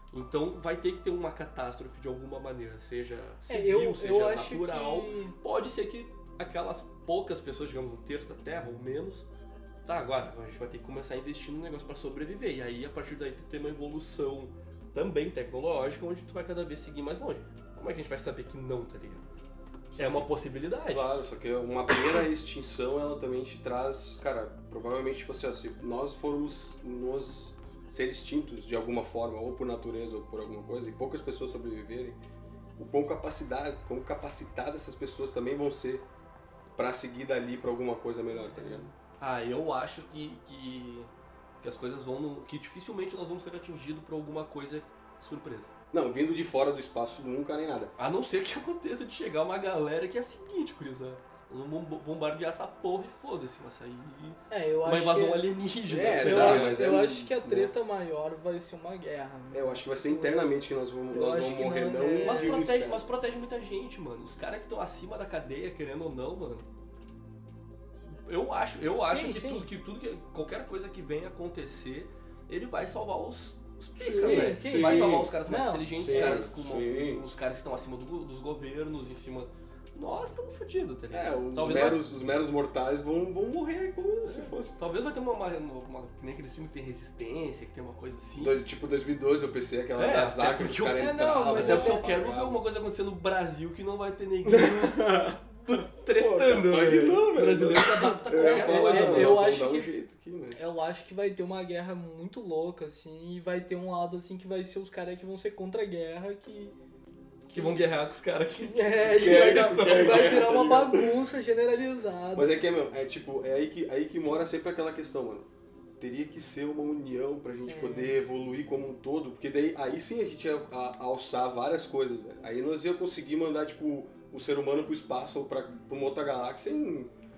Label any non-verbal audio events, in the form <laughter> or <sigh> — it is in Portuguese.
Então vai ter que ter uma catástrofe de alguma maneira, seja É, civil, eu, seja eu acho natural. que. Pode ser que aquelas poucas pessoas, digamos um terço da Terra ou menos, tá agora a gente vai ter que começar a investir num negócio pra sobreviver. E aí a partir daí tu tem uma evolução também tecnológica, onde tu vai cada vez seguir mais longe. Como é que a gente vai saber que não, tá ligado? É uma possibilidade. Claro, só que uma primeira extinção, ela também te traz, cara, provavelmente, tipo assim, ó, se nós formos nos ser extintos de alguma forma, ou por natureza, ou por alguma coisa, e poucas pessoas sobreviverem, o quão capacidade, quão capacitadas essas pessoas também vão ser pra seguir dali pra alguma coisa melhor, tá ligado? Ah, eu acho que, que, que as coisas vão. no- que dificilmente nós vamos ser atingidos por alguma coisa surpresa. Não, vindo de fora do espaço nunca nem nada. A não ser que <laughs> aconteça de chegar uma galera que é a seguinte, Curizão. Nós vamos bom- bombardear essa porra e foda-se, vai sair É, eu uma acho invasão que... alienígena. É, sei Eu, tá, lá. acho, mas é eu um- acho que a né? treta maior vai ser uma guerra. né? É, eu acho que vai ser internamente que nós vamos, Eu nós acho vamos que morrer, não, não. né? é. Mas de uns, protege, cara. mas protege muita gente, mano. Os caras que estão acima da cadeia, querendo ou não, mano. Eu acho, eu acho que, sim. Tudo, que tudo que. qualquer coisa que venha acontecer, ele vai salvar os, os pica, Sim, velho. sim, Vai sim. salvar os caras mais Não, inteligentes, sim, os caras com uma- sim. os caras que estão acima do- dos governos, em cima. Nós estamos fodidos, tá ligado? É, os Talvez vai- meros, os meros mortais vão, vão morrer como É. se fosse. Talvez vai ter uma, uma, uma- uma- Que nem aquele filme que tem resistência, que tem uma coisa assim. Dois- tipo 2012, eu pensei aquela É, da Zaca que até os porque caras eu- é, não, entravam. né? mas Mas é porque eu quero ver alguma coisa acontecer no Brasil que não vai ter <laughs> ninguém tretando. Pô, capaz velho. É, que não, velho. O brasileiro se adapta a Eu, ia qualquer falar, coisa. eu- mano, mano. nós acho vamos dar um que- jeito aqui, né? Eu acho que vai ter uma guerra muito louca, assim, e vai ter um lado, assim, que vai ser os caras que vão ser contra a guerra, <laughs> que... Que vão guerrear com os caras aqui. É, e Guerra, <laughs> vai, guerra, vai guerra, virar tá uma ligado? bagunça generalizada. Mas é que é, meu, é tipo, é aí que, aí que mora sempre aquela questão, mano. Teria que ser uma união pra gente poder evoluir como um todo, porque daí aí sim a gente ia a- alçar várias coisas, velho. Aí nós ia conseguir mandar, tipo, o ser humano pro espaço ou pra, pra uma outra galáxia em